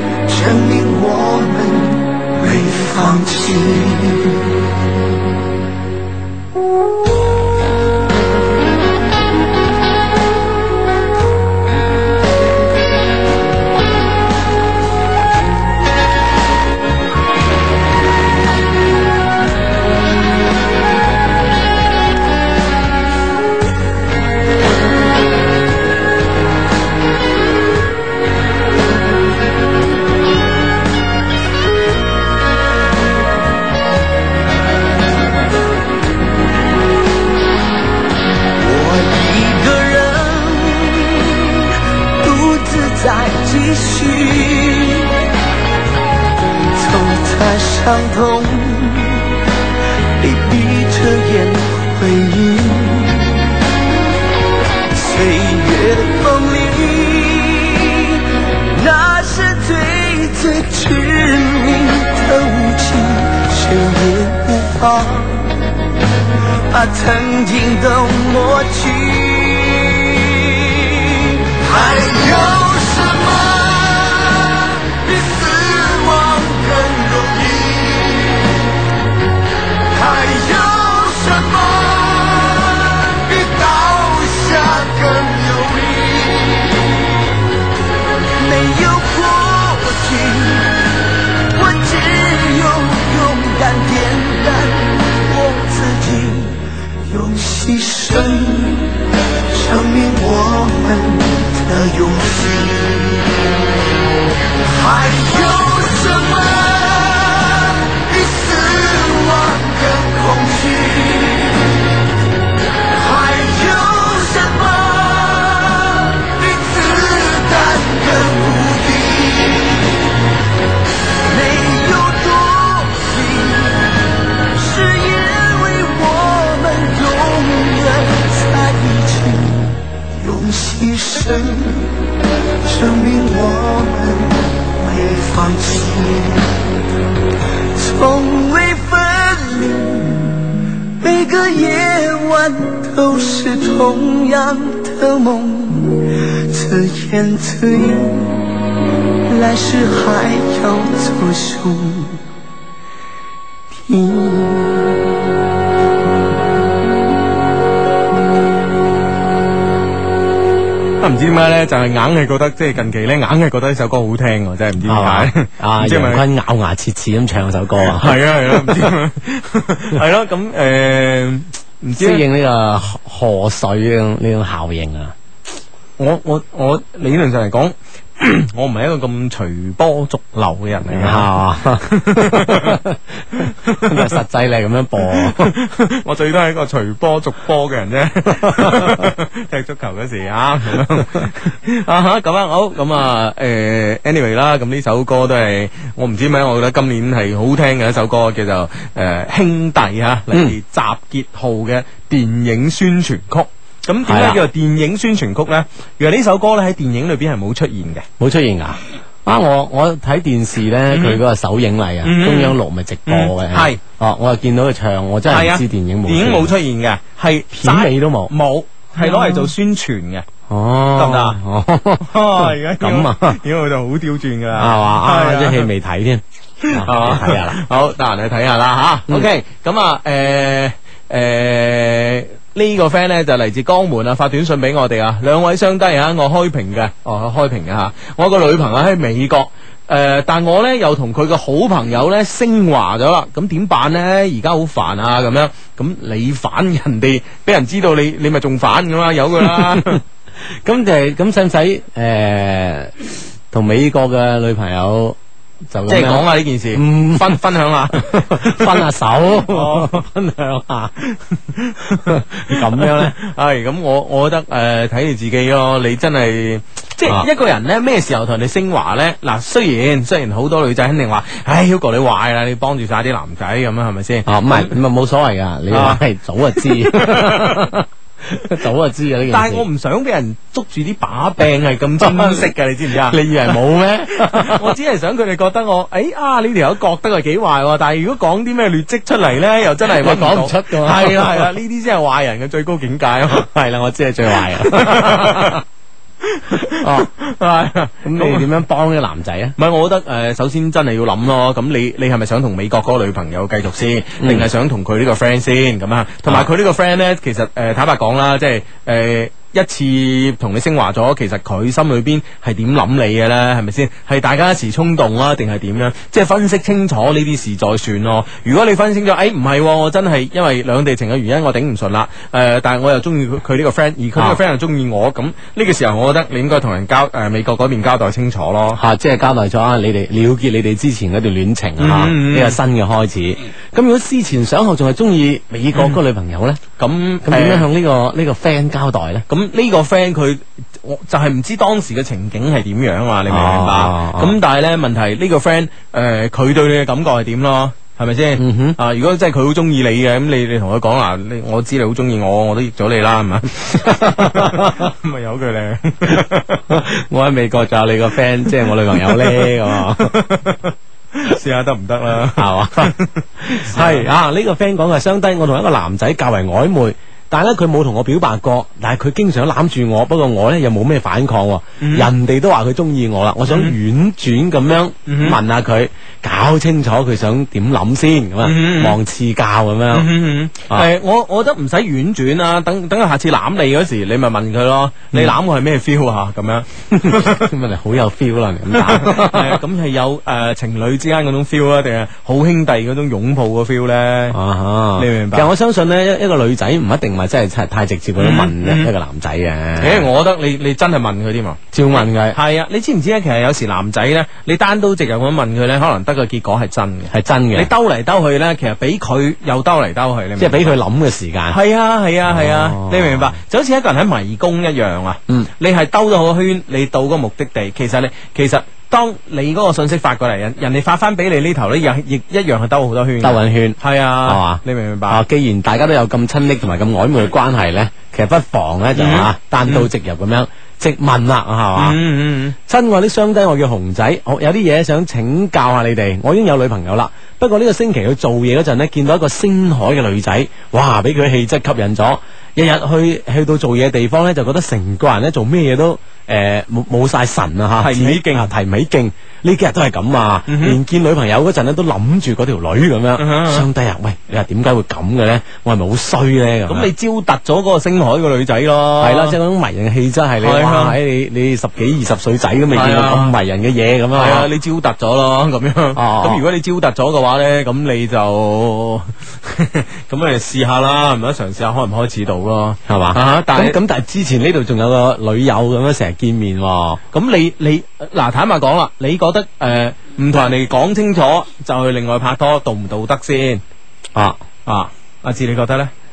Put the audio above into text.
证明我们没放弃。我一个人独自在继续，走在伤痛里闭着眼回忆，岁月风里，那是最最致命的武器，谁也无法。把曾经都抹去。还有什么比死亡更容易？还有什么比倒下更有力？没有过去。我只有勇敢点燃我自己，用牺牲生，上面我们未放弃，从未分离。每个夜晚都是同样的梦，自言自语，来世还要做兄弟。啊唔知點解咧，就係硬係覺得即係近期咧，硬係覺得呢首歌好聽喎，真係唔知點解嘛。 啊，唔知係楊咪坤咬牙切齒咁唱首歌係啊，啊係啊，唔知點解係咯咁诶，誒 唔知適呢應呢個河水呢種呢種效應啊。我我我理論上嚟講， 我唔係一個咁隨波逐流嘅人嚟嘅。啊， 但係實際你係咁樣 播，我最多系一个隨波逐波嘅人啫， 踢足球嗰時啊， 咁樣啊哈咁啊好，咁啊诶，anyway 啦，咁呢首歌都係我唔知咩，我覺得今年係好聽嘅一首歌，叫做诶兄弟啊，嚟嗯自集結號嘅電影宣傳曲。咁點係啊解啦叫做電影宣傳曲呢？原來呢首歌咧喺電影裏邊係冇出現嘅。冇出現㗎。啊！我我睇電視咧，佢嗰個首映禮啊，嗯中央六咪直播嘅，嗯係哦，我又見到佢唱，我真係唔知電影冇，啊電影冇，出現嘅，係片尾嗯都冇，冇，係攞嚟做宣傳嘅。哦，得唔得啊哦，哦，而家咁啊，而家佢就好刁轉噶係啦，嘛，啊，係啲戲未睇 添，係啊睇下啦，好，得閒去睇下啦吓。嗯 OK，咁啊，诶诶。呢個 friend 咧就嚟自江門啊，發短信俾我哋啊，兩位相低啊，我開屏嘅，哦開屏嘅吓，我個女朋友喺美國，誒、但我咧又同佢個好朋友咧升華咗啦，咁點辦咧？而家好煩啊，咁樣，咁你反人哋，俾人知道你，你咪仲反噶嘛，有噶 啦，咁就係咁使唔使誒同美國嘅女朋友就咁即係樣講下呢件事，嗯分 分享下。 分下哦手，分享下，咁樣咧？系咁，我我覺得呃诶，睇、你自己咯。你真係即啊係一個人咧，咩時候同人哋升華咧？嗱，雖然雖然好多女仔肯定話，唉，Hugo 你壞啦，你幫住晒啲男仔咁樣係咪先？啊，唔係唔係冇所謂噶，你啊話係早就 知， 早就知嘅呢件事。但係我唔想俾人捉住啲把柄係 咁清晰嘅，你知唔知啊？你以為冇咩？ 我只係想佢哋覺得我，诶、啊呢條友覺得佢幾壞喎，但係如果講啲咩劣迹出嚟咧，又真係搵你講唔出㗎嘛係啦係啦，呢啲先係壞人嘅最高境界啊 嘛！係啦，我知係最壞嘅。 哦，係啊咁你點樣幫呢個男仔啊？唔係，我覺得誒、呃首先真係要諗咯。咁你你係咪想同美國嗰個女朋友繼續先，嗯定係想同佢呢個 friend 先咁啊？同埋佢呢個 friend 咧，其實誒、呃坦白講啦，即係誒。呃一次同你升華咗，其實佢心裏邊係點諗你嘅咧？係咪先？係大家一時衝動啊，定係點樣？即係分析清楚呢啲事再算咯。如果你分析咗，哎誒唔係喎，我真係因為兩地情嘅原因，我頂唔順啦。誒、但係我又中意佢佢呢個 friend，而佢呢個 friend 又中意我，咁呢個時候我覺得你應該同人交誒、呃美國嗰邊交代清楚咯。吓、即係交代咗啊！你哋了結你哋之前嗰段戀情啊，嚇嗯嗯呢個新嘅開始。咁如果思前想後仲係中意美國嗰個女朋友咧，咁嗯咁點樣向呢、個呢、個 friend 交代咧？咁呢個 friend 佢我就係唔知當時嘅情景係點樣啊？你明唔明白？哦咁、但係咧問題呢個 friend 誒佢對你嘅感覺係點咯？係咪先？嗯哼啊，如果真係佢好中意你嘅，咁你你同佢講嗱，你我知你好中意我，我都益咗你啦，係 咪？咪由佢咧。 我喺美國仲有你個 friend，即係我女朋友咧咁啊，試下得唔得啦？係 嘛？係啊，呢、個 friend 講嘅相低，我同一個男仔較為曖昧。但係咧，佢冇同我表白過，但係佢經常攬住我，不過我咧又冇咩反抗喎。人哋都話佢中意我啦，我想婉轉咁樣嗯問下佢，搞清楚佢想點諗先咁嗯啊，望賜教咁樣。嗯啊誒，我我覺得唔使婉轉啊，等等佢下次攬你嗰時，你咪問佢咯，你攬我係咩 feel 啊？ 咁樣。咁咪好有 feel 啦，咁打 係啊，咁係有誒情侶之間嗰種 feel 啊，定係好兄弟嗰種擁抱嘅 feel 咧？啊哈你明白其實我相信咧，一一個女仔唔一定話真係太直接咁樣問一個男仔嘅，誒，嗯我覺得你你真係問佢添啊！照問佢係啊，你知唔知咧？其實有時男仔咧，你單刀直入咁問佢咧，可能得個結果係真嘅。係真你嘅，兜嚟兜去咧，其實俾佢又兜嚟兜去，你明唔明即係俾佢諗嘅時間。係啊係啊係啊哦，你明唔明白？就好似一個人喺迷宮一樣啊！嗯你係兜咗個圈，你到個目的地，其實你其實當你嗰個信息發過嚟，人人哋發翻俾你呢頭咧，又亦一樣係兜好多圈嘅。兜緊圈係啊，係嘛你明唔明白？啊！既然大家都有咁親昵同埋咁曖昧嘅關係咧，其實不妨咧就啊嗯嚇單刀直入咁樣直問啦，係嘛？嗯嗯親愛的雙低，我叫熊仔，我有啲嘢想請教下你哋。我已經有女朋友啦，不過呢個星期去做嘢嗰陣呢，見到一個星海嘅女仔，哇！俾佢氣質吸引咗，日日去去到做嘢地方呢，就覺得成個人呢做咩嘢都誒冇冇晒神啊嚇，提唔起勁啊提唔起勁。呢幾日都係咁啊，嗯哼連見女朋友嗰陣呢，都諗住嗰條女咁嗯哼樣。雙低啊，喂，你話點解會咁嘅呢？我係咪好衰呢？嗯，咁咁樣你招突咗嗰個星海嘅女仔咯，系啦，即系嗰種迷人嘅氣質係你，啊係啊哇！你你十幾二十歲仔都未見係啊過咁迷人嘅嘢咁系啊，啊！你招突咗咯，咁樣。哦咁如果你招突咗嘅話咧，咁你就 咁你試下啦，唔咪？嘗試下開唔開始到咯。係嘛？啊但係咁咁，但係之前呢度仲有個女友咁樣成日見面喎，咁你你嗱坦白講啦，你覺得诶唔同人哋講清楚就去另外拍拖，道唔道德先啊！啊？阿志你覺得咧？